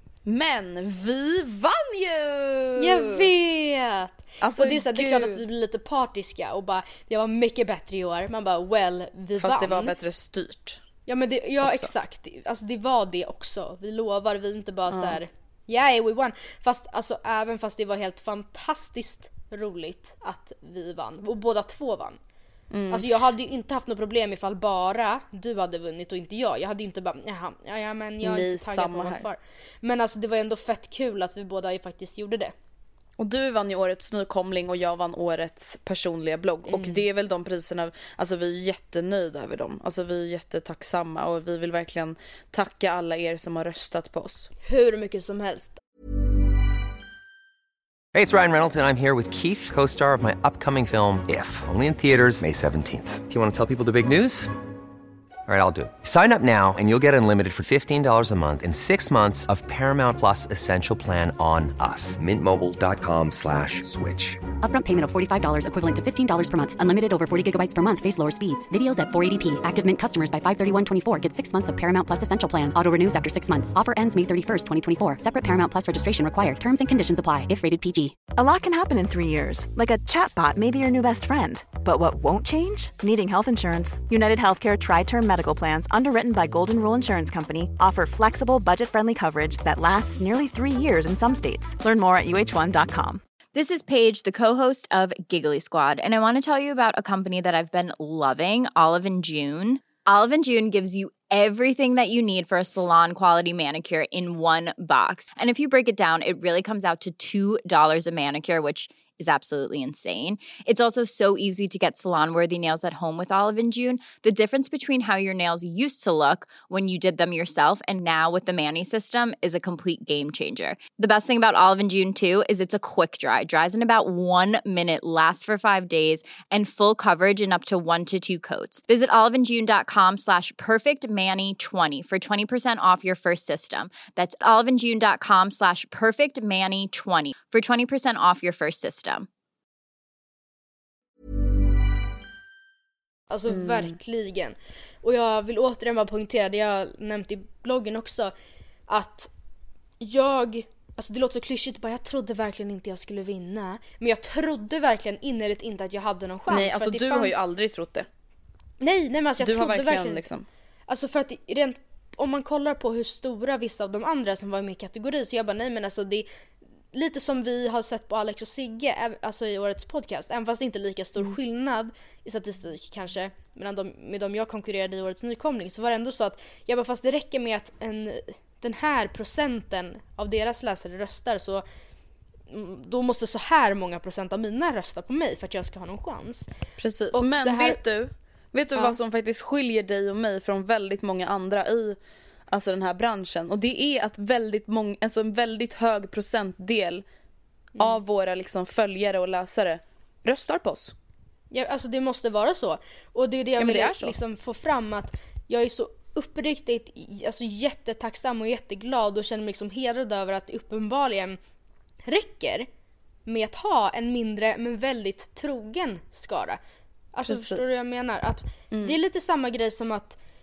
Men vi vann ju! Jag vet! Alltså, och det är, så här, det är klart att vi blir lite partiska och bara det var mycket bättre i år. Man bara well, vi Fast vann. det var bättre styrt. Ja men det, ja också. exakt, alltså det var det också. Vi lovar, vi är inte bara så här. yeah we won. Fast alltså även fast det var helt fantastiskt roligt att vi vann och båda två vann. Mm. Alltså jag hade ju inte haft något problem ifall bara du hade vunnit och inte jag. Jag hade ju inte bara jaha, ja, ja men jag är Nej, inte taggad på att vara kvar. Men alltså det var ändå fett kul att vi båda faktiskt gjorde det. Och du vann ju årets nykomling och jag vann årets personliga blogg. Och Mm. det är väl de priserna, alltså vi är jättenöjda över dem. Alltså vi är jättetacksamma och vi vill verkligen tacka alla er som har röstat på oss. Hur mycket som helst. Hey, it's Ryan Reynolds, and I'm here with Keith, co star of my upcoming film, If, only in theaters, May 17th. Do you want to tell people the big news? All right, I'll do it. Sign up now and you'll get unlimited for $15 a month in six months of Paramount Plus Essential Plan on us. Mintmobile.com slash switch. Upfront payment of $45 equivalent to $15 per month. Unlimited over 40 gigabytes per month. Face lower speeds. Videos at 480p. Active Mint customers by 531.24 get six months of Paramount Plus Essential Plan. Auto renews after six months. Offer ends May 31st, 2024. Separate Paramount Plus registration required. Terms and conditions apply if rated PG. A lot can happen in three years, like a chatbot may be your new best friend. But what won't change? Needing health insurance. United Healthcare Tri Term Medical Plans, underwritten by Golden Rule Insurance Company, offer flexible, budget friendly coverage that lasts nearly three years in some states. Learn more at uh1.com. This is Paige, the co-host of Giggly Squad, and I want to tell you about a company that I've been loving, Olive and June. Olive and June gives you everything that you need for a salon quality manicure in one box. And if you break it down, it really comes out to $2 a manicure, which is absolutely insane. It's also so easy to get salon worthy nails at home with Olive and June. The difference between how your nails used to look when you did them yourself and now with the Manny system is a complete game changer. The best thing about Olive and June too is it's a quick dry. Dries in about one minute, lasts for five days, and full coverage in up to one to two coats. Visit oliveandjune.com slash perfectmanny20 for 20% off your first system. That's oliveandjune.com slash perfectmanny20 for 20% off your first system. Alltså verkligen. Och jag vill återigen bara poängtera det jag nämnt i bloggen också. Att jag, alltså det låter så klyschigt bara jag trodde verkligen inte jag skulle vinna. Men jag trodde verkligen innerligt inte att jag hade någon chans. Nej för alltså du har ju fanns- aldrig trott det. Nej, nej men alltså jag Du har trodde verkligen, verkligen, liksom. Alltså för att rent, om man kollar på hur stora vissa av de andra som var i min kategori så jag bara nej men alltså det lite som vi har sett på Alex och Sigge, alltså i årets podcast. Även fast det inte är lika stor skillnad i statistik kanske mellan de, med de jag konkurrerade i årets nykomling så var det ändå så att jag bara fast det räcker med att en, den här procenten av deras läsare röstar så mm, då måste så här många procent av mina rösta på mig för att jag ska ha någon chans. Precis. Och Men här- vet du? Vet du Ja. vad som faktiskt skiljer dig och mig från väldigt många andra i alltså den här branschen? Och det är att väldigt många, alltså en väldigt hög procentdel Mm. av våra liksom följare och läsare röstar på oss. Ja, alltså det måste vara så. Och det är det jag Ja, det vill så. liksom få fram att jag är så uppriktigt alltså jättetacksam och jätteglad och känner mig liksom hedrad över att det uppenbarligen räcker med att ha en mindre men väldigt trogen skara. Alltså Precis. förstår du vad jag menar? Att Det är lite samma grej som att